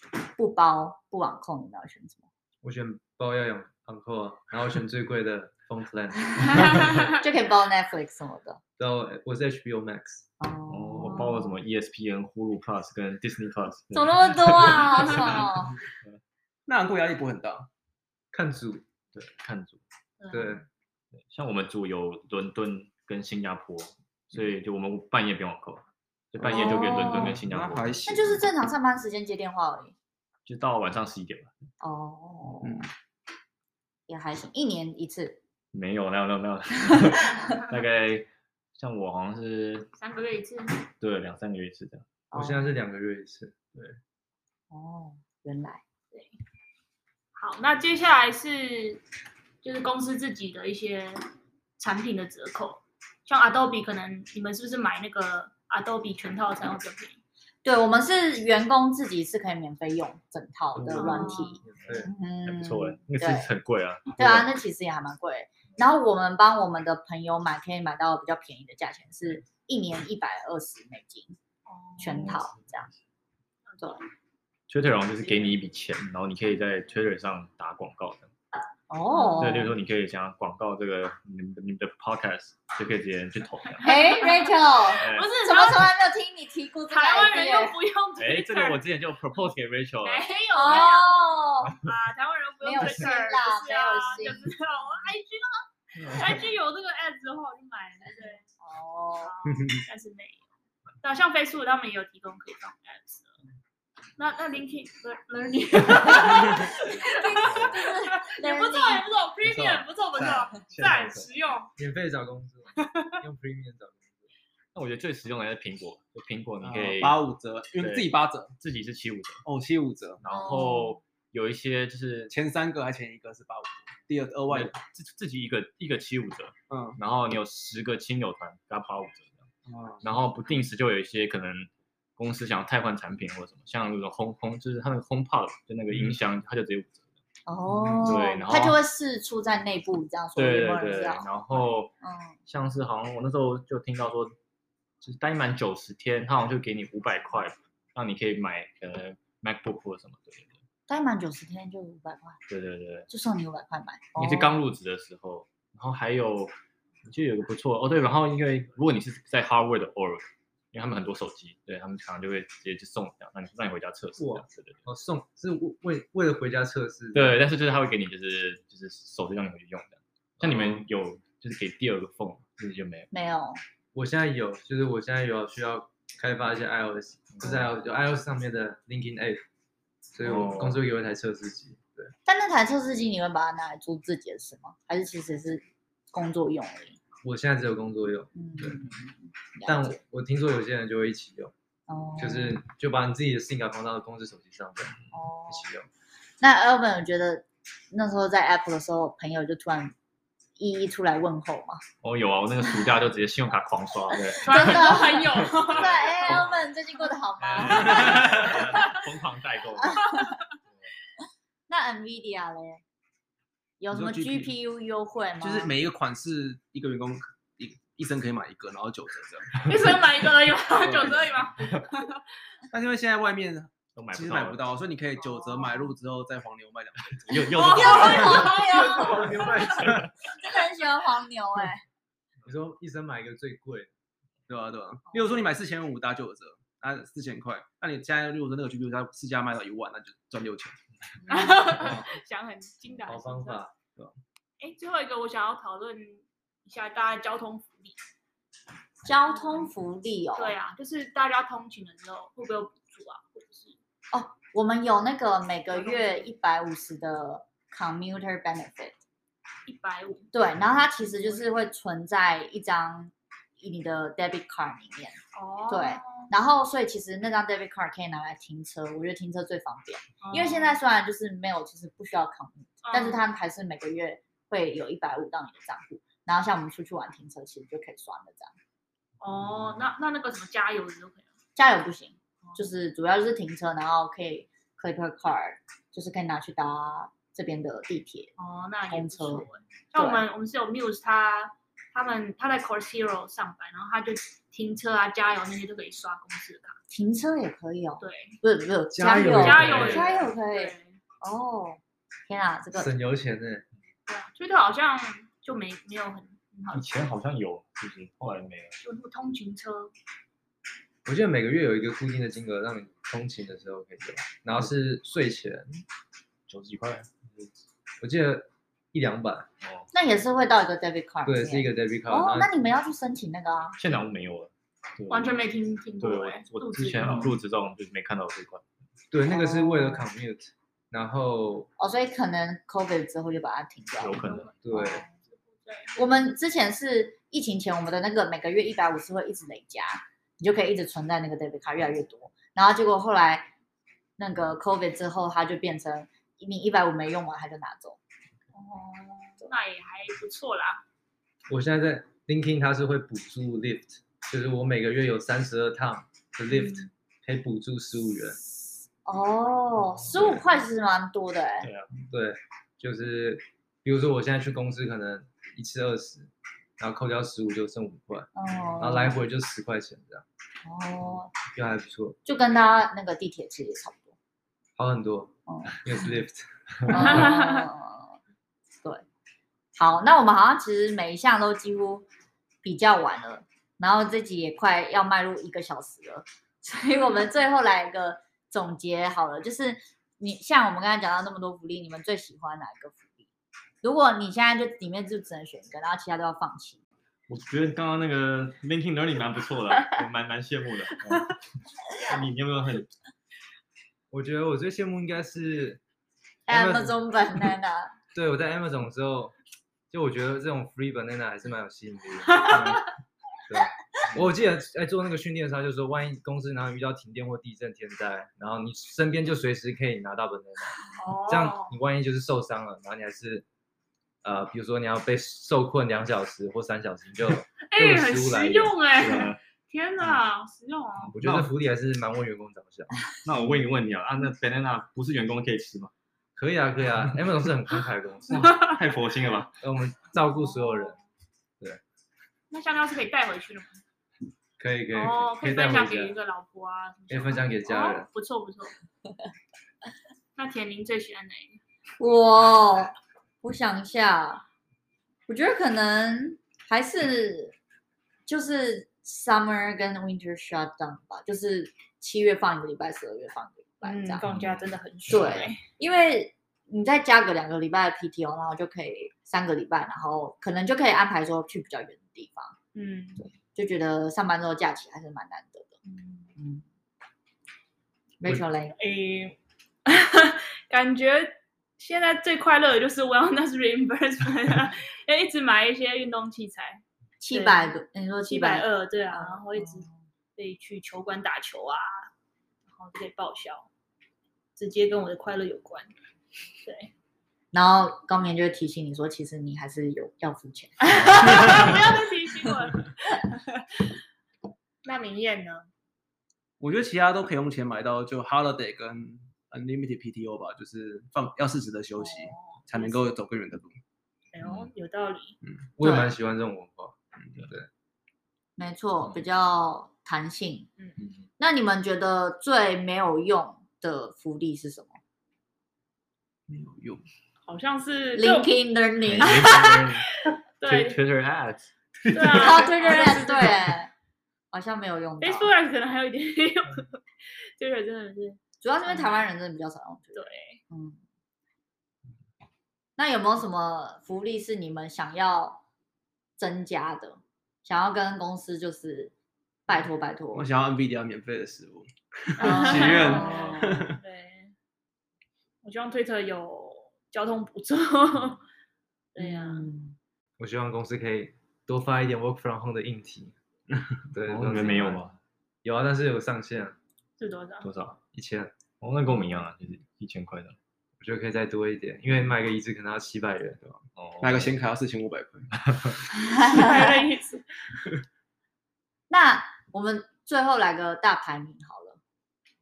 不包不 on call，你们要选什么？我选包要养 on call，啊然后选最贵的 phone plan， 就可以包 Netflix 什么的。然后我是 HBO Max，哦，我哦，包了什么 ESPN、Hulu Plus 跟 Disney Plus，怎么那么多啊？好 爽哦！ 那 uncle 压力不会很大。看组，对，看组。对，嗯像我们组有伦敦跟新加坡，所以就我们半夜不用网购，就半夜就给伦敦跟新加那坡，还行，那就是正常上班时间接电话而已。就到晚上十一点吧。哦，嗯也还行，一年一次。没有，没有，没有，没有，大概像我好像是三个月一次。对两三个月一次这样。我现在是两个月一次。哦，原来好，那接下来是就是公司自己的一些产品的折扣，像 Adobe 可能你们是不是买那个 Adobe 全套才会比较便宜？对我们是员工自己是可以免费用整套的软体，对，嗯还嗯，不错哎，那对个其实很贵啊。对啊，那其实也还蛮贵。然后我们帮我们的朋友买，可以买到比较便宜的价钱，是一年一百二十美金哦全套这样。 Twitter 好像就是给你一笔钱，然后你可以在 Twitter 上打广告的。哦，对，例如说你可以想要广告这个你们的你们的 podcast 就可以直接去投这样。 哎，Rachel，哎不是怎么台从来没有听你提过这个台湾人 idea？又不用 t 哎，这个我之前就 propose 给 Rachel 没了有，没有哦，啊，台湾人不用没有 Twitter，信啦就是啊，没就有信是啊我 IG 啊，IG 有这个 ad 之后我就买了，对， 哦，但是没有。那像 Facebook 他们也有提供可以放 ads 的。那那 LinkedIn Learning 也不错也不错，Premium 不错不错，赞实用。免费找工作， 用 Premium 找工作，那我觉得最实用的还是苹果，就苹果你可以八五折，因为对自己八折自己是七五折，哦，七五折，然后有一些就是前三个还前一个是八五折，第二额外的，自自己一个一个七五折，嗯然后你有十个亲友团给他八五折这样，啊然后不定时就有一些可能公司想要汰换产品或者什么，像那种烘烘就是它那个 HomePod 就那个音箱，它就直接五折。哦，嗯对然后他就会试出在内部这样说，对有没有对对，人知道？然后啊嗯像是好像我那时候就听到说，就是待满九十天，他好像就给你五百块，让你可以买呃 MacBook 或什么的。待满九十天就五百块，对对对对，就送你五百块买。哦你是刚入职的时候，然后还有我记得有个不错哦对，然后因为如果你是在 Harvard 的 Oral，因为他们很多手机，对他们常常就会直接就送这样，让你让你回家测试这样。对对对。哦，送是为为了回家测试，对，但是就是他会给你就是就是手机让你回去用的，像你哦们有就是给第二个 phone，就是就没有。没有，我现在有，就是我现在有需要开发一些 iOS，就是还有有 iOS 上面的 LinkedIn App，所以我哦公司会给我一台测试机。对，但那台测试机你会把它拿来做自己的事吗？还是其实是工作用而已？我现在只有工作用，嗯，对了但解我我听说有些人就会一起用，哦，就是就把你自己的 SIM 卡放到公司手机上这样哦一，起用。那 Elvin 我觉得那时候在 Apple 的时候，朋友就突然一一出来问候嘛，哦，有啊，我那个暑假就直接信用卡狂刷， 对，突然很多朋友， 对， 哎，Elvin 最近过得好吗？疯狂代购。那 NVIDIA 嘞，有你什么说 GPU 优惠吗？就是每一个款式一个员工一一生可以买一个，然后九折这样。一生买一个而已嘛， 九折而已嘛。但因为现在外面都买其不实到，买不，到，所以你可以九折买入之后再黄牛卖两倍。又 又哦是 狂黄牛，哦明白。 真的很喜欢黄牛哎、 你说一生买一个最贵的，对啊，对啊。比如说你买四千五打九折，啊四千块，那你现在如果说那个 GPU 它市价卖到一万，那就赚六千。想很精打好细方算。法。哎，最后一个我想要讨论一下大家交通福利。交通福利哦，对啊，就是大家通勤的时候会不会有补助啊？或者是我们有那个每个月一百五十的 commuter benefit，一百五？对，然后它其实就是会存在一张你的 debit card 里面，哦对然后所以其实那张 debit card 可以拿来停车，我觉得停车最方便，嗯因为现在虽然就是没有，就是不需要 commute，但是它还是每个月会有一百五到你的账户，然后像我们出去玩停车其实就可以刷那张，哦，那那那个什么加油的就可以了。加油不行，哦就是主要就是停车，然后可以 clip her card，就是可以拿去搭这边的地铁。哦，那也不通车错欸。像我们我们是有 Muse，他他们他在 Core Zero 上班，然后他就停车啊、加油那些都可以刷公司的卡。停车也可以哦，对，不是不是，加油油加加油加也油可以对哦。天啊，这个省油钱呢，对啊，所以他好像就没没有很很好以，前好像有，就是后来没有。就那个通勤车我记得每个月有一个固定的金额让你通勤的时候可以用，然后是税前，九十几块我记得一两百，哦，那也是会到一个 debit card，对，是一个。个 debit card，哦，然后那你们要去申请那个啊？现在好像没有了，对完全。没听听对过我哎，我肚之子前痛入职这种就是没看到这一块，对那个是为了哦 commute，然后哦，所以可能 COVID 之后就把它停掉有了。可能 对对我们之前是疫情前，我们的那个每个月一百五十会一直累加，你就可以一直存在那个 debit card 越来越多。然后结果后来那个 COVID 之后，它就变成你一百五没用完，它就拿走。哦，那也还不错啦。我现在在嗯 LinkedIn 它是会补助 lift，就是我每个月有三十二趟的 lift 可以补助十五元，哦，十五块其实蛮多的哎、对，就是比如说我现在去公司可能一次二十，然后扣掉十五就剩五块，哦，然后来回就十块钱这样，哦，就还不错，就跟大家那个地铁其实差不多。好很多哦。因为是 lift，哦 对，好，那我们好像其实每一项都几乎比较晚了，然后这集也快要迈入一个小时了， 所以我们最后来一个总结好了，就是你像我们刚才讲到那么多福利，你们最喜欢哪一个福利？如果你现在就里面就只能选一个，然后其他都要放弃，我觉得刚刚那个 linking learning 蛮不错的，啊我蛮蛮羡慕的。 嗯你你有没有很我觉得我最羡慕应该是哎 Amazon banana，对，我在 Amazon 的时候，就我觉得这种 free banana 还是蛮有吸引力的。 对，啊我记得在做那个训练的时候，就说万一公司然后遇到停电或地震天灾，然后你身边就随时可以拿到 banana，哦这样你万一就是受伤了，然后你还是呃，比如说你要被受困两小时或三小时，你 就哎、有很食物来实源嗯用哎、呃？天哪，实用啊！我觉得福利还是蛮为员工着想。那我问一问你啊，啊，那 banana 不是员工可以吃吗？可以啊，可以啊，Amazon 是很慷慨的公司，太佛心了 吧？我们照顾所有人，那香蕉是可以带回去的吗？ 可以可以哦，，可可以以带分回享给一家，个老婆啊，什么可以分享给家人哦。，不错不 错。那田林最喜欢哪一个？我我想一下，我觉得可能还是就是 summer 跟 winter shutdown 吧，就是七月放一个礼拜，十二月放一个礼拜这样，放假真的很爽 哎因为你再加个两个礼拜的 PTO，然后就可以三个礼拜，然后可能就可以安排说去比较远的地方，嗯，就觉得上班之后假期还是蛮难得的。嗯，Rachel 嘞，诶、 感觉现在最快乐的就是 wellness reimbursement，啊要一直买一些运动器材，七百多，你说七七百百，二，对嗯啊，然后一直哦可以去球馆打球啊，然后就可以报销，直接跟我的快乐有 关。然后高明就会提醒你说，其实你还是有要付钱。不要再提醒我 了。那明艳呢？我觉得其他都可以用钱买到，就 holiday 跟 unlimited PTO 吧，就是放要适时的休息，才能够走更远的路。哎嗯呦，有道理。我也蛮喜欢这种文化。没错，比嗯较弹性。嗯，那你们觉得最没有用的福利是什么没有用，好像是对？LinkedIn Learning，对 Twitter ads，对哦啊，Twitter Ads，对，啊好像没有用到。 ，Facebook Ads 可能还有一点用嗯，Twitter 真的 是主要是因为台湾人真的比较少用 Twitter。对。嗯，那有没有什么福利是你们想要增加的？想要跟公司就是拜托拜托我，想要 NVIDIA 免费的食物。 许愿哦对，我希望推特有交通补助。嗯对呀、嗯我希望公司可以多发一点 work from home 的硬 体。对，哦都你们是没有蛮？吗？有啊，但是有上限，是多少？ 多少？一千，哦，那跟我们一样啊，就是一千块的。我觉得可以再多一点，因为买个椅子可能要七百元，对吧？哦，买个显卡要四千五百块，太累 死。那我们最后来个大排名好了。